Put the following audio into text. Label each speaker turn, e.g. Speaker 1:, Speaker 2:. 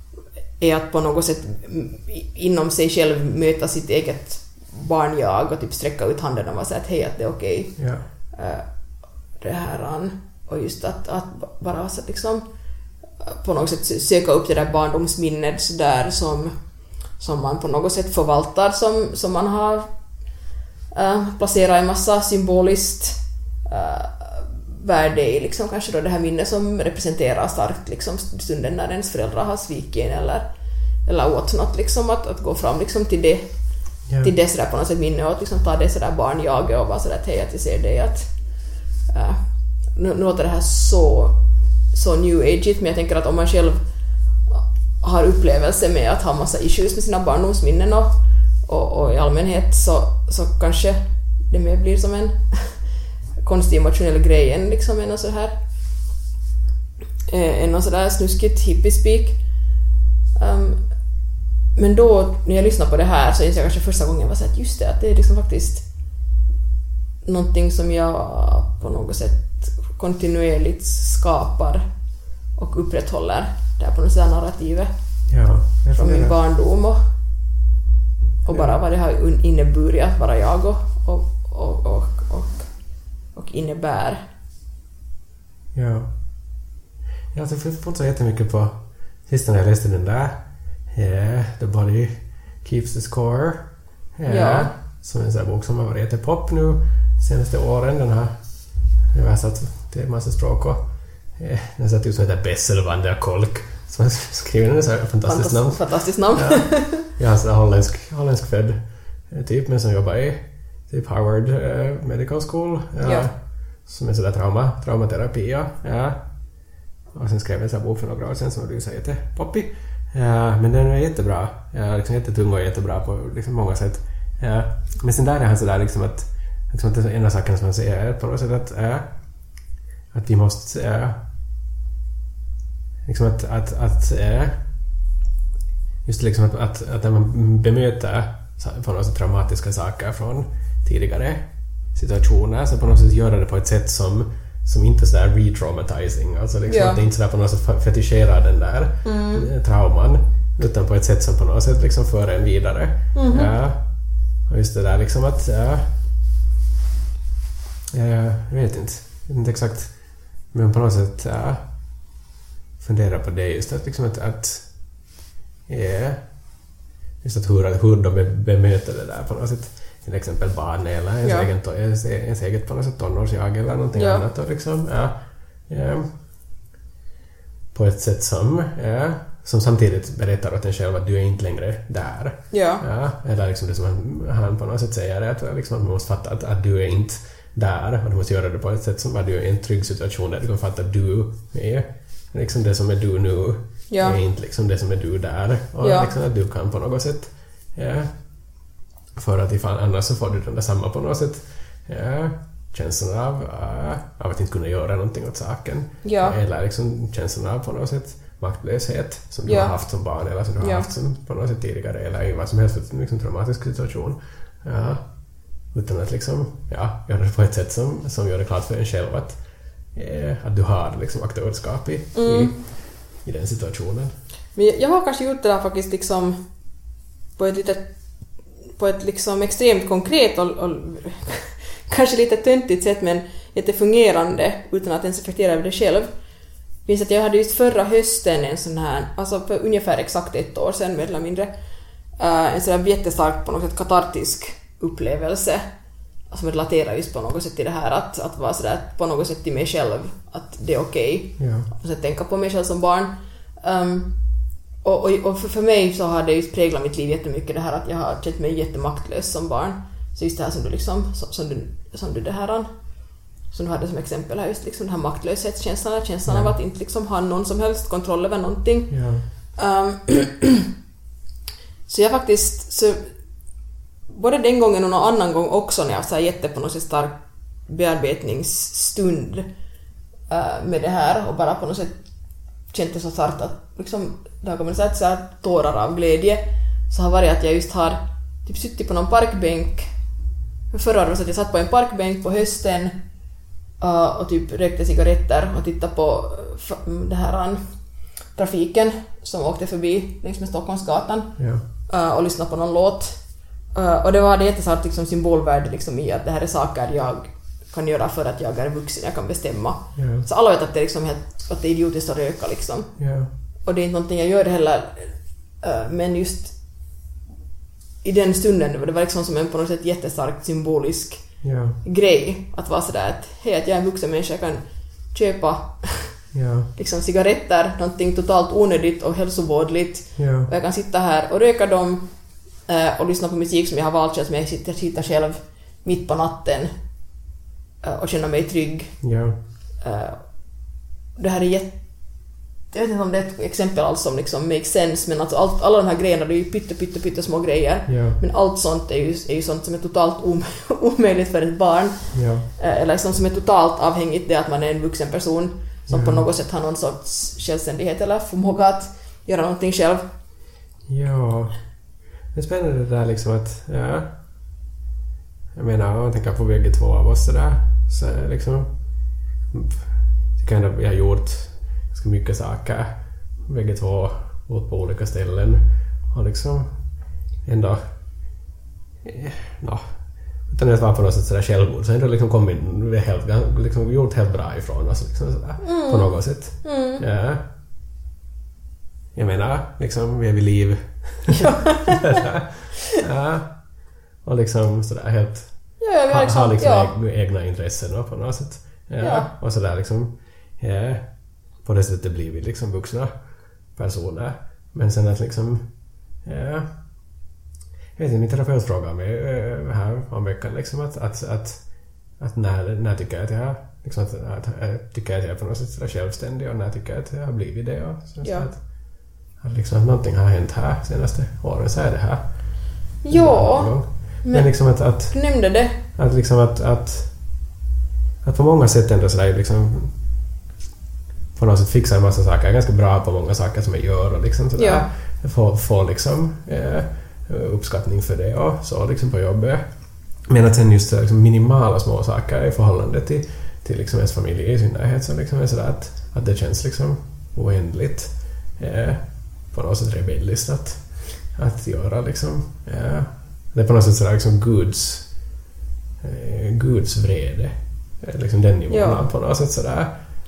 Speaker 1: är att på något sätt inom sig själv möta sitt eget barn-jag och typ sträcka ut handen och såhär att hej, att det är okej.
Speaker 2: Ja.
Speaker 1: Eh, det här och just att, att bara så att liksom på något sätt söka upp det där barndomsminnet där som, som man på något sätt förvaltar som, som man har äh, placerat en massa symboliskt äh, värde i liksom kanske då det här minnet som representerar starkt liksom stunden när ens föräldrar har svikit en eller, eller åt något liksom att, att gå fram liksom till det
Speaker 2: Ja.
Speaker 1: till det sådär på något sätt minne och att liksom ta det sådär barnjaget och vara sådär att hej att jag ser dig att äh, nu, nu låter det här så, så new ageigt men jag tänker att om man själv har upplevelse med att ha massa issues med sina barndomsminnen och, och, och i allmänhet så, så kanske det mer blir som en konstig emotionell grej än liksom en så här eh, än sådär snuskigt hippiespeak. Um, ehm, men då när jag lyssnade på det här så insåg jag kanske första gången var så att just det, att det är liksom faktiskt någonting som jag på något sätt kontinuerligt skapar och upprätthåller det här på något sätt narrativet
Speaker 2: Ja,
Speaker 1: från min barndom och, Och bara vad det har inneburit att vara jag och, och, och, och, och, och innebär.
Speaker 2: Ja. Jag har fått så jättemycket på sist när jag läste den där. Yeah, the body keeps the score. Yeah,
Speaker 1: Ja.
Speaker 2: Som en sån bok som har varit jättepop nu senaste åren. Den har översatt massa språk och eh, den satt ut som heter Bessel van der Kolk. Som har skrivit den så här fantastiskt namn.
Speaker 1: Fantas- fantastiskt namn.
Speaker 2: Ja. Sån där holländsk, holländsk född eh, typ men som jobbar i typ Harvard eh, Medical School.
Speaker 1: Ja.
Speaker 2: Som är sådär trauma, traumaterapi. Ja. ja. Och sen skrev jag en sån bok för några år sedan som har blivit så jättepoppig. Ja, men den är jättebra. Ja, liksom jättetung och jättebra på liksom många sätt. Ja. Men sen där är han sådär liksom att, liksom att det är en av sakerna som han säger är på något sätt att, ja, att vi måste ja, liksom att, att, att ja, just liksom att, att, att när man bemöter på något traumatiska saker från tidigare situationer så på något sätt göra det på ett sätt som, som inte är sådär re-traumatizing. Alltså liksom
Speaker 1: Ja.
Speaker 2: att det inte sådär på något sätt fetischerar den där eh, trauman utan på ett sätt som på något sätt liksom för en vidare. Ja. Och just det där liksom att... Ja, jag vet inte. Jag vet inte exakt. Men på något sätt ja, fundera på det just att liksom att... att ja, just att hur, hur de be- bemöter det där på något sätt. Till exempel barn eller ens,
Speaker 1: Ja.
Speaker 2: egen, ens, ens eget på något sätt tonårsjag eller någonting
Speaker 1: Ja.
Speaker 2: annat. Och liksom, ja, ja, på ett sätt som, ja, som samtidigt berättar åt en själv att du är inte längre där.
Speaker 1: Ja.
Speaker 2: Ja, eller liksom det som han, han på något sätt säger att, liksom man måste fatta att, att du är inte där och du måste göra det på ett sätt som att du är i en trygg situation där du kan fatta att du är liksom det som är du nu
Speaker 1: Ja.
Speaker 2: är inte liksom det som är du där och
Speaker 1: Ja.
Speaker 2: liksom att du kan på något sätt ja, för att ifall annars så får du den där samma på något sätt ja, känslan av, äh, av att inte kunna göra någonting åt saken
Speaker 1: Ja.
Speaker 2: eller liksom känslan av på något sätt maktlöshet som du har haft som barn eller som du har haft som på något sätt tidigare eller i vad som helst liksom, traumatisk situation. Ja. Utan att liksom, ja, göra det på ett sätt som, som gör det klart för en själv att, eh, att du har liksom aktörskap i,
Speaker 1: Mm.
Speaker 2: i, i den situationen.
Speaker 1: Men jag- har kanske gjort det där faktiskt liksom på ett lite på ett liksom extremt konkret och, och kanske lite töntigt sätt men jättefungerande utan att ens reflektera över det själv. Minns att jag hade just förra hösten en sån här, alltså för ungefär exakt ett år sedan mer eller mindre, eh, en sån där jättestark på något sätt katartisk upplevelse som relaterar just på något sätt till det här att, att vara sådär på något sätt till mig själv att det är okej
Speaker 2: Ja.
Speaker 1: på sätt tänka på mig själv som barn. Um, och, och, och för, för mig så har det just präglat mitt liv jättemycket det här att jag har känt mig jättemaktlös som barn. Så just det här som du liksom, som, som du, som du det här som du hade som exempel här, just liksom den här maktlöshetskänslan, känslan
Speaker 2: Ja.
Speaker 1: av att inte liksom ha någon som helst kontroll över någonting.
Speaker 2: Ja.
Speaker 1: Um, så jag faktiskt, så både den gången och någon annan gång också när jag har jätte på något sätt stark bearbetningsstund uh, med det här och bara på något sätt känt det så starkt att liksom, det har kommit så här, så här tårar av glädje så har varit att jag just har typ suttit på någon parkbänk Förra året så att jag satt på en parkbänk på hösten uh, och typ rökte cigaretter och tittade på f- det här trafiken som åkte förbi längs med Stockholmsgatan
Speaker 2: Ja.
Speaker 1: och lyssnade på någon låt. Uh, och det var det jättestarkt liksom, symbolvärde liksom, i att det här är saker jag kan göra för att jag är vuxen, jag kan bestämma.
Speaker 2: Ja.
Speaker 1: Så alla vet att det är, liksom helt, att det är idiotiskt att röka liksom.
Speaker 2: Ja.
Speaker 1: Och det är inte någonting jag gör heller. uh, men just i den stunden, det var liksom som en på något sätt jättestarkt symbolisk
Speaker 2: Ja.
Speaker 1: grej att vara sådär att hej, att jag är en vuxen människa, jag kan köpa
Speaker 2: Ja.
Speaker 1: liksom cigaretter, någonting totalt onödigt och hälsovådligt
Speaker 2: Ja.
Speaker 1: och jag kan sitta här och röka dem och lyssna på musik som jag har valt själv, som jag sitter, sitter själv mitt på natten eh, och känna mig trygg.
Speaker 2: Ja.
Speaker 1: Eh, det här är jätte... Jag vet inte om det är ett exempel alls som liksom makes sense, men alltså allt, alla de här grejerna, det är ju pytte, pytte, pytte små grejer.
Speaker 2: Ja.
Speaker 1: Men allt sånt är ju, är ju sånt som är totalt om, omöjligt för ett barn.
Speaker 2: Ja.
Speaker 1: Eh, eller som, som är totalt avhängigt det att man är en vuxen person som på något sätt har någon sorts självständighet eller förmåga att göra någonting själv.
Speaker 2: Ja. Det är spännande det där liksom att, ja. Jag menar, om man tänker på bägge två av oss sådär, så liksom... Jag ändå har gjort ganska mycket saker. Bägge två, bott på olika ställen. Och liksom ändå nå, utan att vara på något sätt sådär självgod så jag liksom kommit helt, liksom gjort helt bra ifrån oss liksom sådär, på något sätt. Ja. Jag menar, liksom, vi är vid liv. ja. Och liksom sådär helt...
Speaker 1: Ja, har
Speaker 2: ha,
Speaker 1: liksom,
Speaker 2: ha liksom
Speaker 1: ja.
Speaker 2: eg- egna intressen på något sätt. Ja.
Speaker 1: Ja.
Speaker 2: Och sådär liksom... Ja. På det sättet blir vi liksom vuxna personer. Men sen att liksom... Ja. Jag vet inte, min terapeut frågade mig eh, här om veckan liksom att, att, att, att när, när tycker jag att jag liksom att, att, att, tycker jag att jag är på något sätt självständig och när tycker jag att jag har blivit det. Och så, så
Speaker 1: Ja.
Speaker 2: att, att, liksom att någonting har hänt här senaste åren så är det här.
Speaker 1: Ja,
Speaker 2: Men, liksom att, att,
Speaker 1: du nämnde det.
Speaker 2: att, liksom att, att, att på många sätt ändå sådär liksom på något sätt fixa en massa saker. Jag är ganska bra på många saker som jag gör och liksom sådär.
Speaker 1: Ja.
Speaker 2: Jag får, får liksom eh, uppskattning för det och så liksom på jobbet. Men att sen just liksom minimala små saker i förhållande till, till liksom ens familj i synnerhet så liksom är sådär att, att det känns liksom oändligt eh, på något sätt rebelliskt att, att göra liksom. Eh, det är på något sätt sådär liksom Guds, eh, Guds vrede. Eh, Liksom den nivån
Speaker 1: Ja.
Speaker 2: på något sätt sådär.